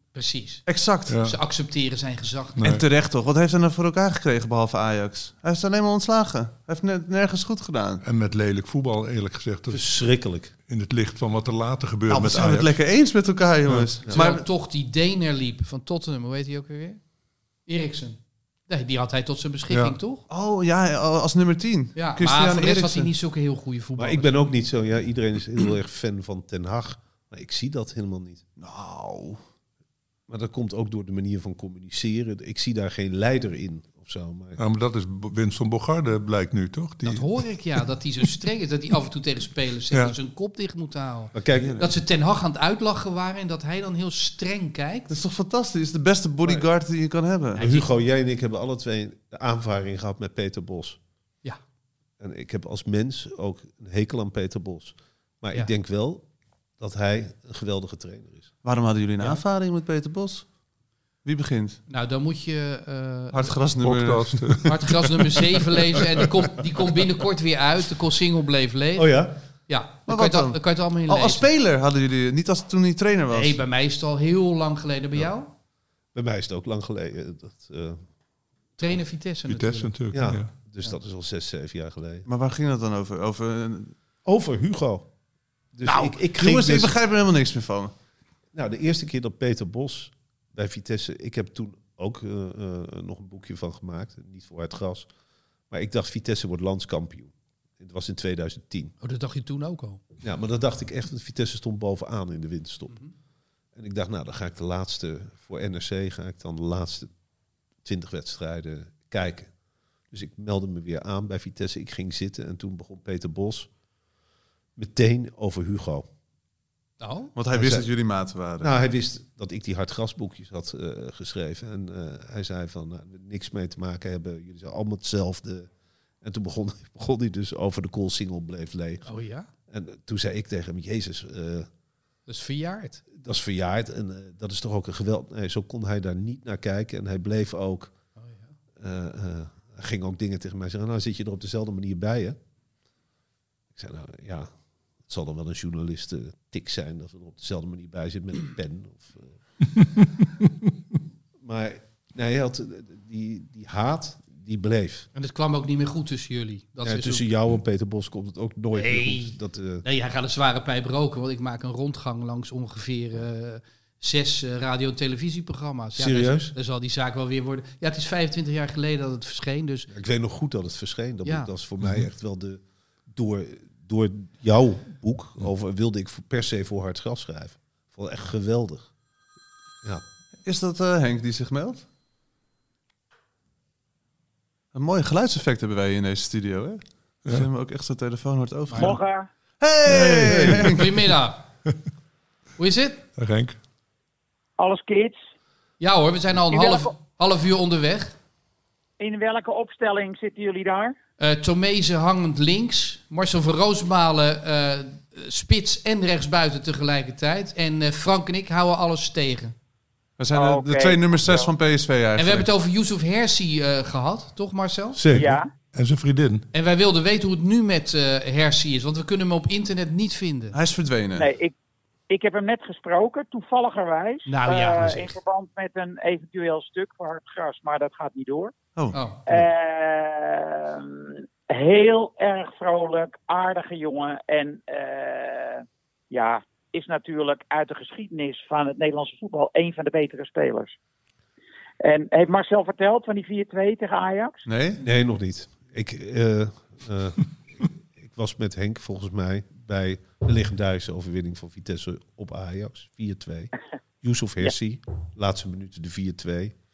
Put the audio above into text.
Precies. Exact. Ja. Ze accepteren zijn gezag. Nee. En terecht toch. Wat heeft hij nou voor elkaar gekregen behalve Ajax? Hij is alleen maar ontslagen. Hij heeft net nergens goed gedaan. En met lelijk voetbal, eerlijk gezegd. Dat is Verschrikkelijk. in het licht van wat er later gebeurt Nou, we met zijn we het Ajax. lekker eens met elkaar, jongens. Terwijl Maar toch die Dener liep van Tottenham. Hoe heet hij ook weer? Eriksen. Nee, die had hij tot zijn beschikking, Ja. toch? Oh ja, als nummer 10. Ja, maar voor Christian de rest had hij Eriksen. niet zulke heel goede voetbal. Maar ik ben ook niet zo, ja, iedereen is heel erg fan van Ten Hag. Maar ik zie dat helemaal niet. Nou, Maar dat komt ook door de manier van communiceren. Ik zie daar geen leider in of zo. Maar Ja, maar dat is B- Winston Bogarde, blijkt nu toch? Die, Dat hoor ik, ja. Dat hij zo streng is. Dat hij af en toe tegen spelers zegt Ja. dat ze hun kop dicht moeten houden. Maar kijk, Dat ze Ten Hag aan het uitlachen waren en dat hij dan heel streng kijkt. dat is toch fantastisch? De beste bodyguard die je kan hebben. Hugo, jij en ik hebben alle twee de aanvaring gehad met Peter Bos. Ja. En ik heb als mens ook een hekel aan Peter Bos. Maar Ja. ik denk wel dat hij een geweldige trainer is. Waarom hadden jullie een aanvaring met Peter Bos? Wie begint? Nou, dan moet je eh, Hartgras nummer... podcast. Hartgras nummer 7 lezen. En die komt, die komt binnenkort weer uit. De single bleef leeg. Oh ja? Ja, dan, kan wat je het, dan? al- dan kan je het allemaal in Oh, lezen. als speler hadden jullie, niet als toen hij trainer was. Nee, bij mij is het al heel lang geleden. Bij jou? Bij mij is het ook lang geleden. Dat, eh, Trainer Vitesse eh, Vitesse natuurlijk. natuurlijk. ja. ja. Dus dat is al zes, zeven jaar geleden. Maar waar ging dat dan over? over eh, een- Over Hugo. Dus nou, ik, ik ging jongens, ik dus- begrijp er helemaal niks meer van. Nou, de eerste keer dat Peter Bos bij Vitesse... Ik heb toen ook eh, eh, nog een boekje van gemaakt. Niet voor het gras. Maar ik dacht, Vitesse wordt landskampioen. Het was in 2010. Oh, dat dacht je toen ook al. Ja, maar dat dacht ik echt. Want Vitesse stond bovenaan in de winterstop. En ik dacht, nou, dan ga ik de laatste... Voor NRC ga ik dan de laatste 20 wedstrijden kijken. Dus ik meldde me weer aan bij Vitesse. Ik ging zitten en toen begon Peter Bos meteen over Hugo. Nou, Want hij Ja, wist ze- dat jullie maten waren. Nou, hij wist dat ik die hardgrasboekjes had eh, geschreven. En eh, hij zei van, nou, niks mee te maken hebben. Jullie zijn allemaal hetzelfde. En toen begon, begon hij dus over de cool single bleef leeg. oh ja, En eh, toen zei ik tegen hem, Jezus, eh, dat is verjaard. dat is verjaard. En eh, dat is toch ook een geweld. Nee, zo kon hij daar niet naar kijken. En hij bleef ook, Oh, ja. eh, eh, hij ging ook dingen tegen mij zeggen. Nou, zit je er op dezelfde manier bij, hè? Ik zei, nou ja, het zal dan wel een journalist eh, tik zijn dat we er op dezelfde manier bij zitten met een pen. Of, eh. maar nee, hij had, eh, die, die haat, die bleef. En het kwam ook niet meer goed tussen jullie. Dat Ja, is tussen ook- jou en Peter Bos komt het ook nooit Nee. meer goed. Dat, eh, Nee, hij gaat een zware pijp roken, want ik maak een rondgang langs ongeveer eh, zes eh, radio- en televisieprogramma's. Ja, Serieus? daar zal- Daar zal die zaak wel weer worden. Ja, het is 25 jaar geleden dat het verscheen, dus Ja, Ik weet nog goed dat het verscheen. Dat, Ja. dat is voor mij echt wel de... Door, door jouw boek over wilde ik voor- per se voor hard gras schrijven. Ik vond het echt geweldig. Ja. Is dat eh, Henk die zich meldt? Een mooi geluidseffect hebben wij hier in deze studio, hè? Dus we hebben ook echt zo'n telefoon hoort overgaan. Morgen. Hey! Henk! goedemiddag. Hoe is het? Renk. Alles kids. Ja hoor, we zijn al een In half, welke- half uur onderweg. In welke opstelling zitten jullie daar? Eh Tomezen hangend links. Marcel van Roosmalen eh, spits en rechtsbuiten tegelijkertijd. En eh, Frank en ik houden alles tegen. We zijn de- de Oké. twee nummer 6 van PSV eigenlijk. En we hebben het over Yusuf Hersi eh, gehad, toch Marcel? Zeker. Ja. En zijn vriendin. En wij wilden weten hoe het nu met eh Hersi is, want we kunnen hem op internet niet vinden. Hij is verdwenen. Nee, ik, ik heb hem net gesproken, toevalligerwijs. Nou ja, eh, zeg. in verband met een eventueel stuk voor hard gras, maar dat gaat niet door. Oh. Ehm, heel erg vrolijk, aardige jongen. En eh, ja, is natuurlijk uit de geschiedenis van het Nederlandse voetbal een van de betere spelers. En heeft Marcel verteld van die 4-2 tegen Ajax? Nee? Nee, nog niet. Ik, eh, eh, ik was met Henk volgens mij bij de legendarische overwinning van Vitesse op Ajax. 4-2. Yusuf Hersi, laatste minuten de 4-2.